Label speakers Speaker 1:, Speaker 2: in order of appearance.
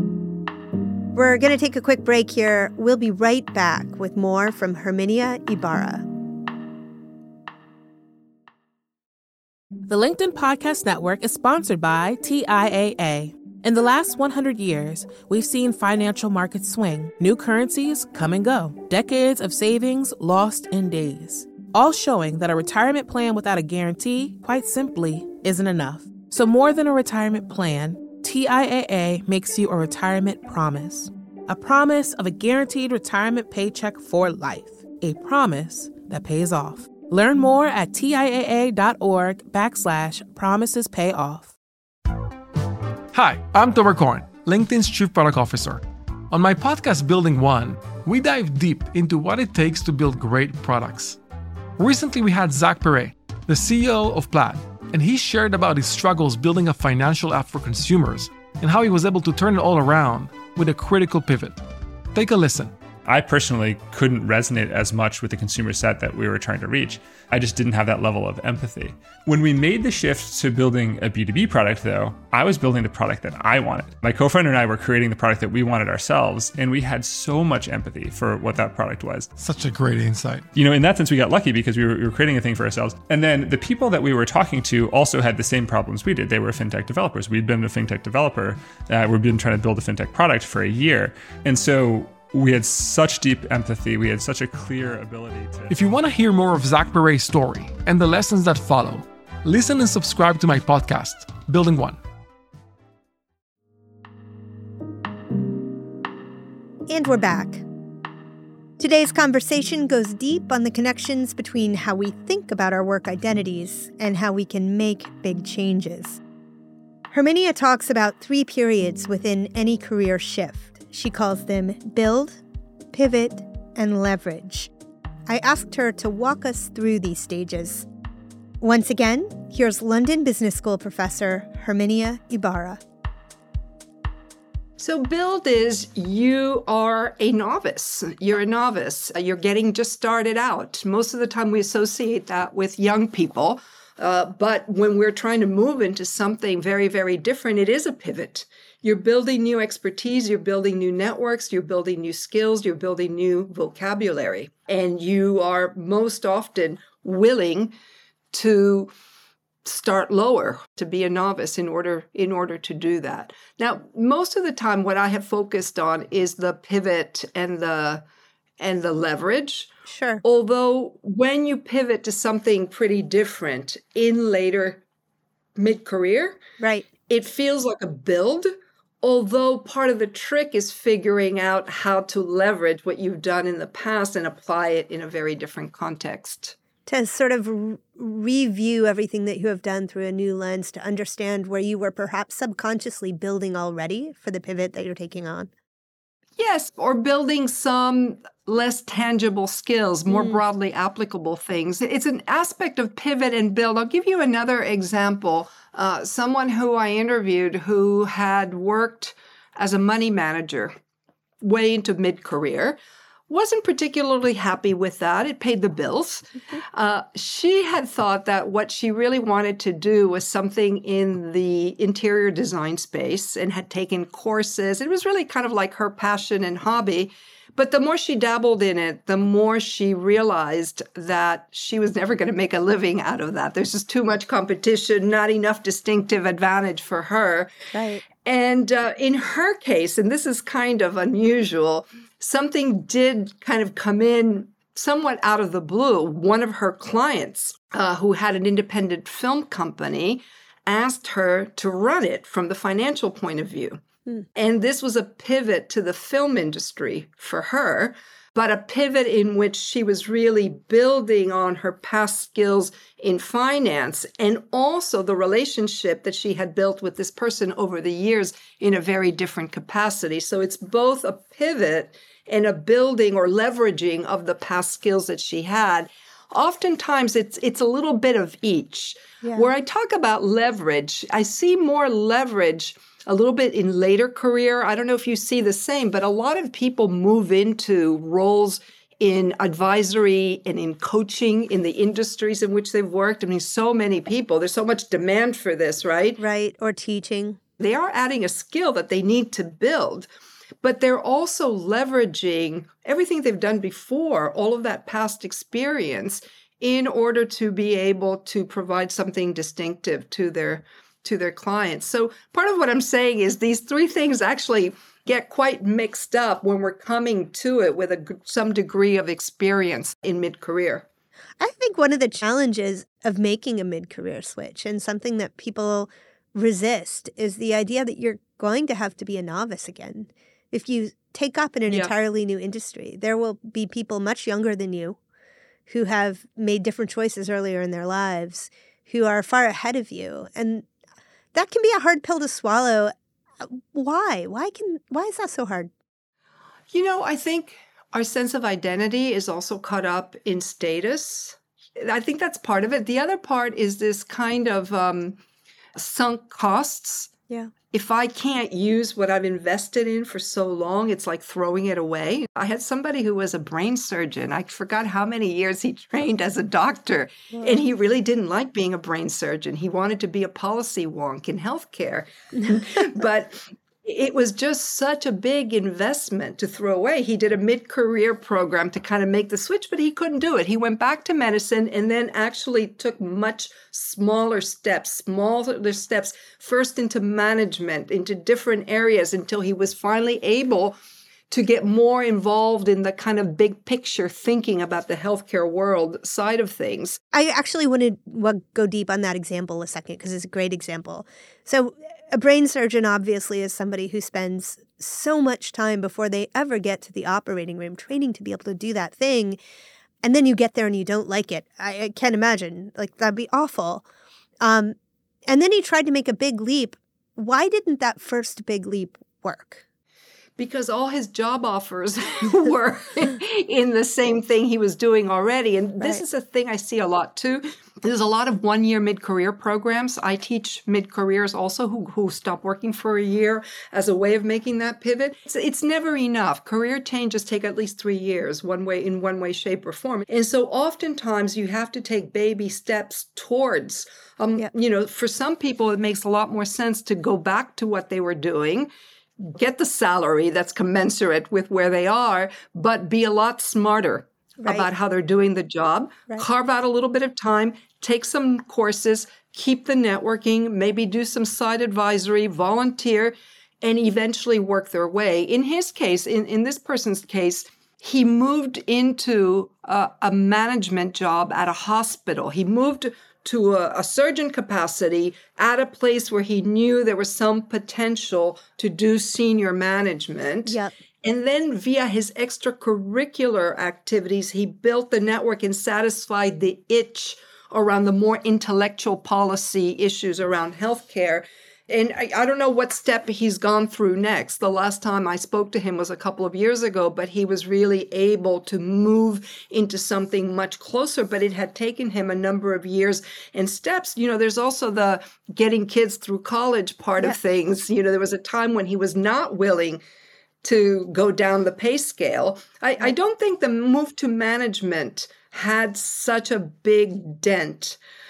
Speaker 1: We're going to take a quick break here. We'll be right back with more from Herminia Ibarra.
Speaker 2: The LinkedIn Podcast Network is sponsored by TIAA. In the last 100 years, we've seen financial markets swing, new currencies come and go, decades of savings lost in days, all showing that a retirement plan without a guarantee, quite simply, isn't enough. So, more than a retirement plan, TIAA makes you a retirement promise. A promise of a guaranteed retirement paycheck for life. A promise that pays off. Learn more at TIAA.org backslash promises pay off.
Speaker 3: Hi, I'm Tomer Cohen, LinkedIn's Chief Product Officer. On my podcast, Building One, we dive deep into what it takes to build great products. Recently, we had Zach Perret, the CEO of Plaid, and he shared about his struggles building a financial app for consumers and how he was able to turn it all around with a critical pivot. Take a listen.
Speaker 4: I personally couldn't resonate as much with the consumer set that we were trying to reach. I just didn't have that level of empathy. When we made the shift to building a B2B product, though, I was building the product that I wanted. My co founder and I were creating the product that we wanted ourselves, and we had so much empathy for what that product was.
Speaker 3: Such a great insight.
Speaker 4: You know, in that sense, we got lucky because we were, we were creating a thing for ourselves. And then the people that we were talking to also had the same problems we did. They were fintech developers. We'd been a fintech developer, uh, we'd been trying to build a fintech product for a year. And so we had such deep empathy. We had such a clear ability to.
Speaker 3: If you want to hear more of Zach Perret's story and the lessons that follow, listen and subscribe to my podcast, Building One.
Speaker 1: And we're back. Today's conversation goes deep on the connections between how we think about our work identities and how we can make big changes. Herminia talks about three periods within any career shift. She calls them build, pivot, and leverage. I asked her to walk us through these stages. Once again, here's London Business School professor Herminia Ibarra.
Speaker 5: So, build is you are a novice. You're a novice. You're getting just started out. Most of the time, we associate that with young people. Uh, but when we're trying to move into something very, very different, it is a pivot. You're building new expertise, you're building new networks, you're building new skills, you're building new vocabulary. And you are most often willing to start lower to be a novice in order in order to do that now most of the time what i have focused on is the pivot and the and the leverage
Speaker 1: Sure.
Speaker 5: although when you pivot to something pretty different in later mid-career
Speaker 1: Right.
Speaker 5: it feels like a build although part of the trick is figuring out how to leverage what you've done in the past and apply it in a very different context
Speaker 1: To sort of r- review everything that you have done through a new lens to understand where you were perhaps subconsciously building already for the pivot that you're taking on.
Speaker 5: Yes, or building some less tangible skills, more broadly applicable things. It's an aspect of pivot and build. I'll give you another example. Uh, someone who I interviewed who had worked as a money manager way into mid career. Wasn't particularly happy with that. It paid the bills. Uh, she had thought that what she really wanted to do was something in the interior design space and had taken courses. It was really kind of like her passion and hobby. But the more she dabbled in it, the more she realized that she was never going to make a living out of that. There's just too much competition, not enough distinctive advantage for her.
Speaker 1: Right.
Speaker 5: And uh, in her case, and this is kind of unusual, something did kind of come in somewhat out of the blue. One of her clients, uh, who had an independent film company, asked her to run it from the financial point of view. Hmm. And this was a pivot to the film industry for her, but a pivot in which she was really building on her past skills in finance and also the relationship that she had built with this person over the years in a very different capacity. So it's both a pivot and a building or leveraging of the past skills that she had. Oftentimes it's it's a little bit of each.
Speaker 1: Yeah.
Speaker 5: Where I talk about leverage, I see more leverage a little bit in later career. I don't know if you see the same, but a lot of people move into roles in advisory and in coaching in the industries in which they've worked. I mean, so many people, there's so much demand for this, right?
Speaker 1: Right. Or teaching.
Speaker 5: They are adding a skill that they need to build, but they're also leveraging everything they've done before, all of that past experience, in order to be able to provide something distinctive to their to their clients. So part of what I'm saying is these three things actually get quite mixed up when we're coming to it with a, some degree of experience in mid-career.
Speaker 1: I think one of the challenges of making a mid career switch and something that people resist is the idea that you're going to have to be a novice again. If you take up in an
Speaker 5: Yeah.
Speaker 1: entirely new industry, there will be people much younger than you who have made different choices earlier in their lives who are far ahead of you. And that can be a hard pill to swallow. Uh, Why? Why can why is that so hard?
Speaker 5: You know, I think our sense of identity is also caught up in status. I think that's part of it. The other part is this kind of um, sunk costs.
Speaker 1: Yeah.
Speaker 5: If I can't use what I've invested in for so long, it's like throwing it away. I had somebody who was a brain surgeon. I forgot how many years he trained as a doctor, and he really didn't like being a brain surgeon. He wanted to be a policy wonk in healthcare. but it was just such a big investment to throw away. He did a mid career program to kind of make the switch, but he couldn't do it. He went back to medicine and then actually took much smaller steps, smaller steps, first into management, into different areas until he was finally able to get more involved in the kind of big picture thinking about the healthcare world side of things.
Speaker 1: I actually want to go deep on that example a second because it's a great example. So, a brain surgeon obviously is somebody who spends so much time before they ever get to the operating room training to be able to do that thing. And then you get there and you don't like it. I, I can't imagine. Like, that'd be awful. Um, and then he tried to make a big leap. Why didn't that first big leap work?
Speaker 5: Because all his job offers were in the same thing he was doing already. And this
Speaker 1: Right.
Speaker 5: is a thing I see a lot too. There's a lot of one year mid career programs. I teach mid careers also who, who stop working for a year as a way of making that pivot. It's, it's never enough. Career changes take at least three years, one way in one way, shape, or form. And so oftentimes you have to take baby steps towards um, you know, for some people, it makes a lot more sense to go back to what they were doing, get the salary that's commensurate with where they are, but be a lot smarter
Speaker 1: Right.
Speaker 5: about how they're doing the job.
Speaker 1: Right.
Speaker 5: Carve out a little bit of time, take some courses, keep the networking, maybe do some side advisory, volunteer, and eventually work their way. In his case, in, in this person's case, he moved into a, a management job at a hospital. He moved to a, a surgeon capacity at a place where he knew there was some potential to do senior management.
Speaker 1: Yep.
Speaker 5: And then via his extracurricular activities, he built the network and satisfied the itch around the more intellectual policy issues around healthcare. And I, I don't know what step he's gone through next. The last time I spoke to him was a couple of years ago, but he was really able to move into something much closer. But it had taken him a number of years and steps. You know, there's also the getting kids through college part of things. You know, there was a time when he was not willing to go down the pay scale. I, I don't think the move to management had such a big dent.